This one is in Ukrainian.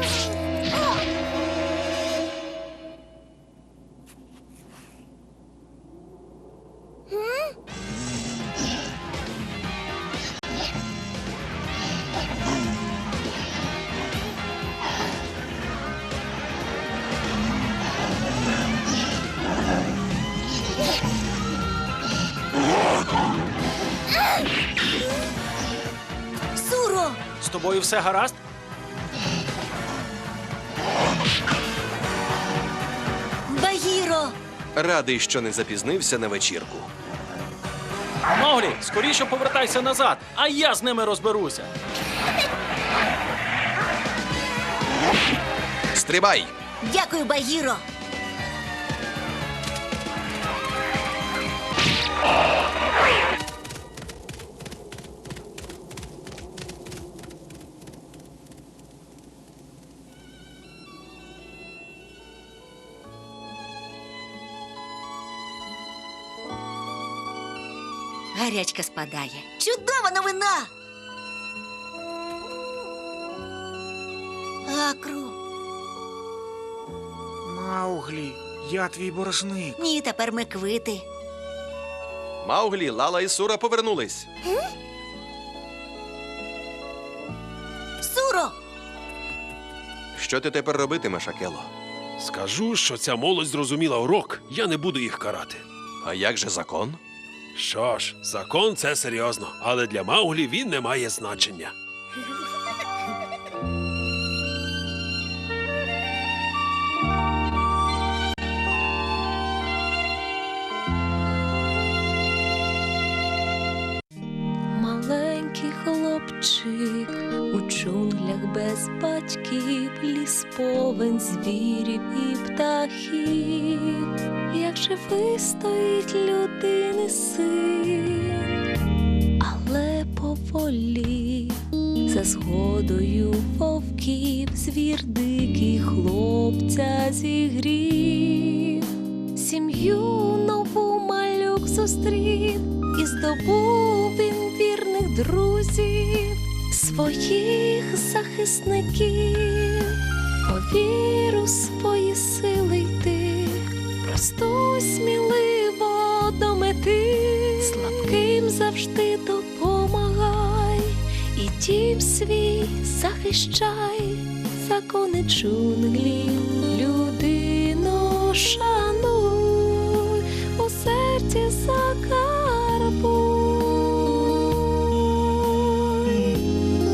Все гаразд? Багіро! Радий, що не запізнився на вечірку. Мауглі, скоріше повертайся назад, а я з ними розберуся. Стрибай! Дякую, Багіро! Гарячка спадає. Чудова новина! Акру. Мауглі, я твій боржник. Ні, тепер ми квити. Мауглі, Лала і Сура повернулись. Суро! Що ти тепер робитимеш, Акело? Скажу, що ця молодь зрозуміла урок, я не буду їх карати. А як же закон? Що ж, закон це серйозно, але для Мауглі він не має значення. Маленький хлопчик джунглях без батьків, ліс повен звірів і птахів, як же вистоїть людини син, але поволі за згодою вовків звір дикий хлопця зігрів, сім'ю нову малюк зустрів і здобув він вірних друзів, своїх захисників, по віру свої сили йти, просто сміливо до мети, слабким завжди допомагай, і дім свій захищай, закони джунглі, людину шануй. У серці.